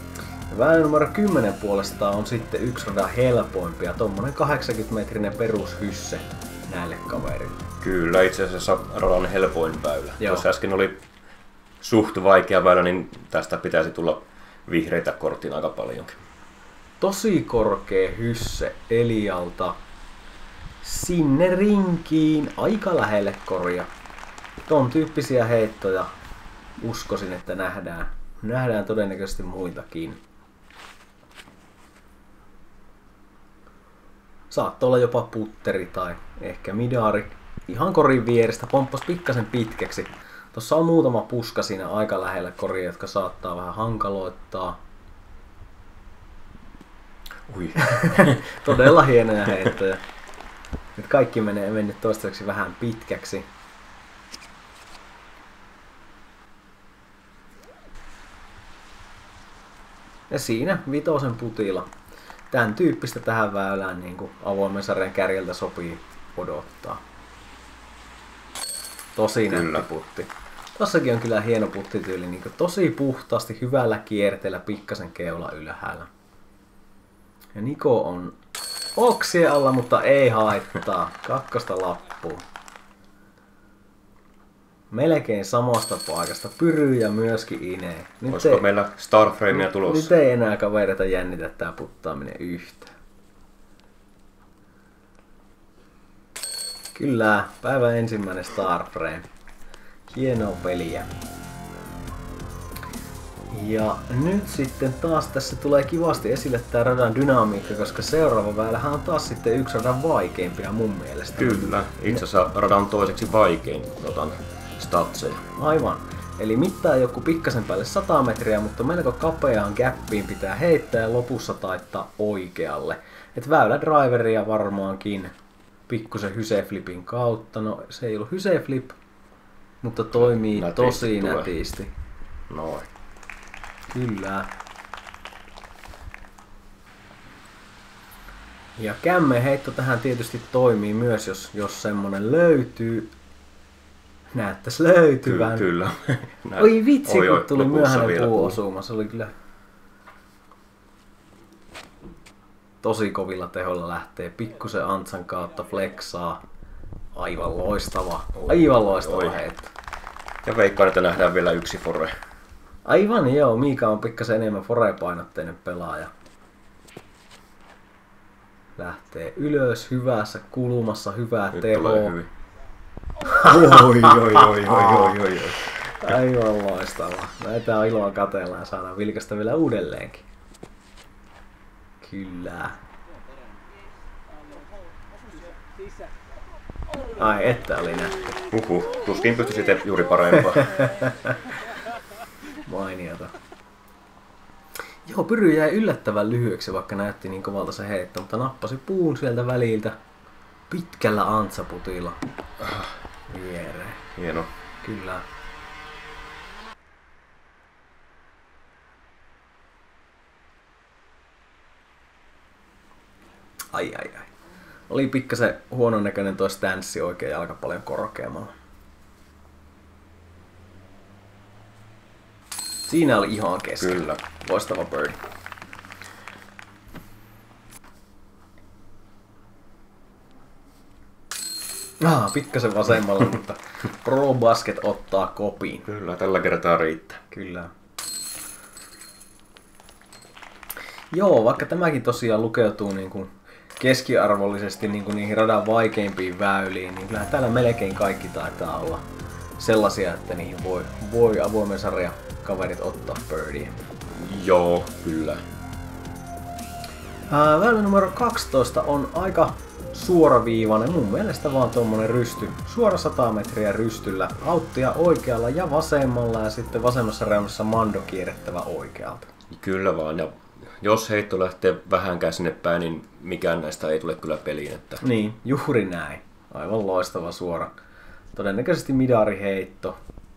Väylä numero 10 puolestaan on sitten yksi radan helpoimpia, tommonen 80-metrinen perushysse näille kaverille. Kyllä, itse asiassa radan helpoin väylä. Joo. Jos äsken oli suht vaikea väylä, niin tästä pitäisi tulla vihreitä korttiin aika paljonkin. Tosi korkea hysse Elialta sinne rinkiin, aika lähelle koria. Ton tyyppisiä heittoja uskoisin, että nähdään. Nähdään todennäköisesti muitakin. Saattoi olla jopa putteri tai ehkä midari. Ihan korin vierestä pomppas pikkasen pitkäksi. Tossa on muutama puska siinä aika lähellä koria, jotka saattaa vähän hankaloittaa. Ui. Todella hienoja heittoja. Nyt kaikki menee mennyt toistaiseksi vähän pitkäksi. Ja siinä vitosen putilla. Tämän tyyppistä tähän väylään niin kuin avoimen sarjan kärjeltä sopii odottaa. Tosi nätti putti. Tossakin on kyllä hieno puttityyli, niin kuin tosi puhtaasti, hyvällä kierteellä, pikkasen keula ylhäällä. Ja Niko on oksien alla, mutta ei haittaa. Kakkosta lappuun. Melkein samasta paikasta. Pyry ja myöskin Ine. Nyt Olisiko ei, meillä Starframea tulossa? nyt ei enää kavereita jännitä tää puttaaminen yhtään. Kyllä, päivän ensimmäinen Starframe. Hienoa peliä. Ja nyt sitten taas tässä tulee kivasti esille tää radan dynamiikka, koska seuraava väylähän on taas sitten yksi radan vaikeimpia mun mielestä. Kyllä. Itse asiassa radan toiseksi vaikein, otan statseja. Aivan. Eli mittaa joku pikkasen päälle 100 metriä, mutta melko kapeaan gappiin pitää heittää ja lopussa taittaa oikealle. Et väylä driveria varmaankin pikkusen hyseflipin kautta. No se ei ollut hyseflip, mutta toimii Nätisti tosi tulee. nätisti. Noin. Kyllä. Ja kämmen heitto tähän tietysti toimii myös, jos, jos semmonen löytyy. Näyttäis löytyvän. Ky- kyllä. Näin. Oi vitsi, Oi, kun tuli myöhäinen puu. puuosuma. Se oli kyllä tosi kovilla teholla lähtee. Pikkusen Antsan kautta flexaa. Aivan loistava. Aivan loistava Oi. heitto. Ja veikkaan, että nähdään vielä yksi fore. Aivan joo, Miika on pikkasen enemmän forepainotteinen pelaaja. Lähtee ylös hyvässä kulmassa, hyvää Nyt tehoa. Oi, oi, oi, oi, oi, oi. Aivan loistavaa. Näitä on iloa katella ja saadaan vilkasta vielä uudelleenkin. Kyllä. Ai, että oli nähty. Huhhuh, tuskin pystyi sitten juuri parempaa. Mainiota. Joo, Pyry jäi yllättävän lyhyeksi, vaikka näytti niin kovalta se heitto, mutta nappasi puun sieltä väliltä pitkällä antsaputilla viereen. Hieno. Kyllä. Ai ai ai. Oli pikkasen huonon näköinen toi stanssi oikein jalka paljon korkeammalla. Siinä oli ihan kesken. Kyllä. Loistava birdie. Ah, pikkasen vasemmalla, mutta Pro Basket ottaa kopiin. Kyllä, tällä kertaa riittää. Kyllä. Joo, vaikka tämäkin tosiaan lukeutuu niin kuin keskiarvollisesti niin kuin niihin radan vaikeimpiin väyliin, niin kyllähän täällä melkein kaikki taitaa olla sellaisia, että niihin voi, voi avoimen sarjan kaverit ottaa birdie. Joo, kyllä. Ää, Väylä numero 12 on aika suoraviivainen, mun mielestä vaan tuommoinen rysty. Suora 100 metriä rystyllä, auttia oikealla ja vasemmalla ja sitten vasemmassa reunassa mando kierrettävä oikealta. Kyllä vaan. Ja jos heitto lähtee vähänkään sinne päin, niin mikään näistä ei tule kyllä peliin. Että Niin, juuri näin. Aivan loistava suora. Todennäköisesti midariheitto.